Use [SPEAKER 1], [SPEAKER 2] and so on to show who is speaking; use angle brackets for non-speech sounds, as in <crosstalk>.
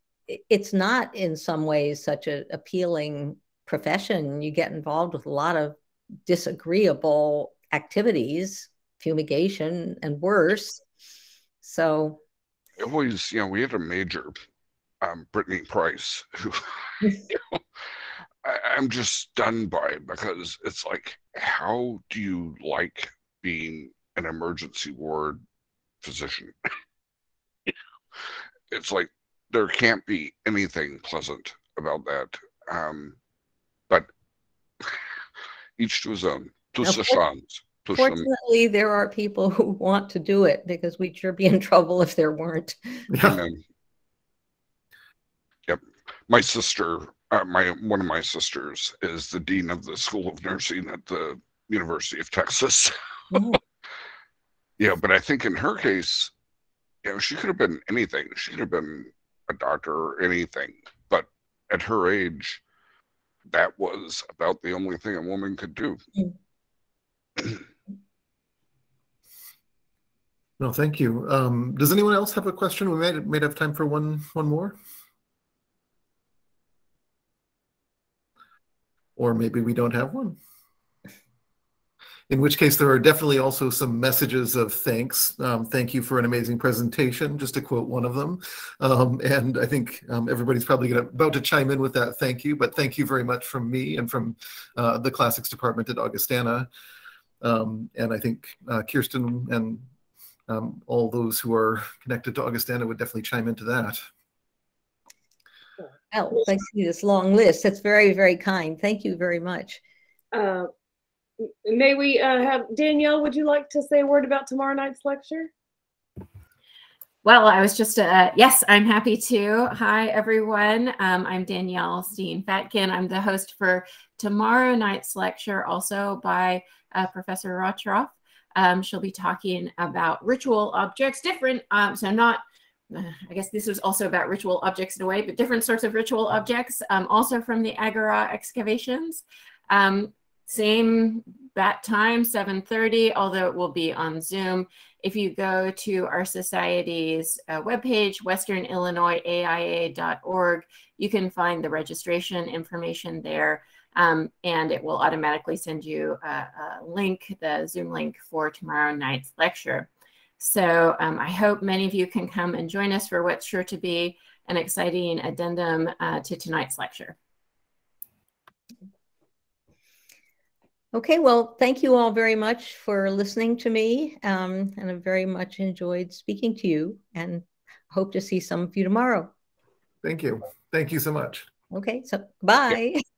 [SPEAKER 1] it's not in some ways such an appealing profession. You get involved with a lot of disagreeable activities, fumigation, and worse. So,
[SPEAKER 2] it always, you know, we had a major, um, Brittany Price, who <laughs> <laughs> you know, I, I'm just stunned by it because it's like, how do you like being an emergency ward physician? it's like there can't be anything pleasant about that. Um, but each to his own. To
[SPEAKER 1] Now,
[SPEAKER 2] sa
[SPEAKER 1] for-
[SPEAKER 2] To some-
[SPEAKER 1] fortunately, there are people who want to do it because we'd sure be in <laughs> trouble if there weren't.
[SPEAKER 3] Yeah.
[SPEAKER 2] And, yep. My sister, uh, my one of my sisters is the dean of the School of Nursing at the University of Texas.
[SPEAKER 1] Oh,
[SPEAKER 2] Yeah, but I think in her case, you know, she could have been anything. She could have been a doctor or anything. But at her age, that was about the only thing a woman could do. <clears throat>
[SPEAKER 3] No, thank you. Um, does anyone else have a question? We might, might have time for one, one more. Or maybe we don't have one. In which case, there are definitely also some messages of thanks. Um, thank you for an amazing presentation, just to quote one of them. Um, and I think um, everybody's probably gonna, about to chime in with that thank you, but thank you very much from me and from uh, the classics department at Augustana. Um, and I think uh, Kirsten and um, all those who are connected to Augustana would definitely chime into that.
[SPEAKER 1] oh, I see this long list. That's very, very kind. Thank you very much.
[SPEAKER 4] Uh, m- may we uh, have Danielle? Would you like to say a word about tomorrow night's lecture?
[SPEAKER 5] Well, I was just, uh, yes, I'm happy to. Hi, everyone. Um, I'm Danielle Steen Fatkin. I'm the host for tomorrow night's lecture, also by uh, Professor Rotroff. Um, she'll be talking about ritual objects, different, um, so not, uh, I guess this was also about ritual objects in a way, but different sorts of ritual objects, um, also from the Agora excavations. Um, same bat time, 7.30, although it will be on Zoom. If you go to our society's uh, webpage, westernillinoisaia.org, you can find the registration information there. Um, and it will automatically send you a, a, link, the Zoom link for tomorrow night's lecture. So um, I hope many of you can come and join us for what's sure to be an exciting addendum uh, to tonight's lecture.
[SPEAKER 1] Okay, well, thank you all very much for listening to me. Um, and I very much enjoyed speaking to you and hope to see some of you tomorrow.
[SPEAKER 3] Thank you. Thank you so much.
[SPEAKER 1] Okay, so bye.
[SPEAKER 2] Yeah.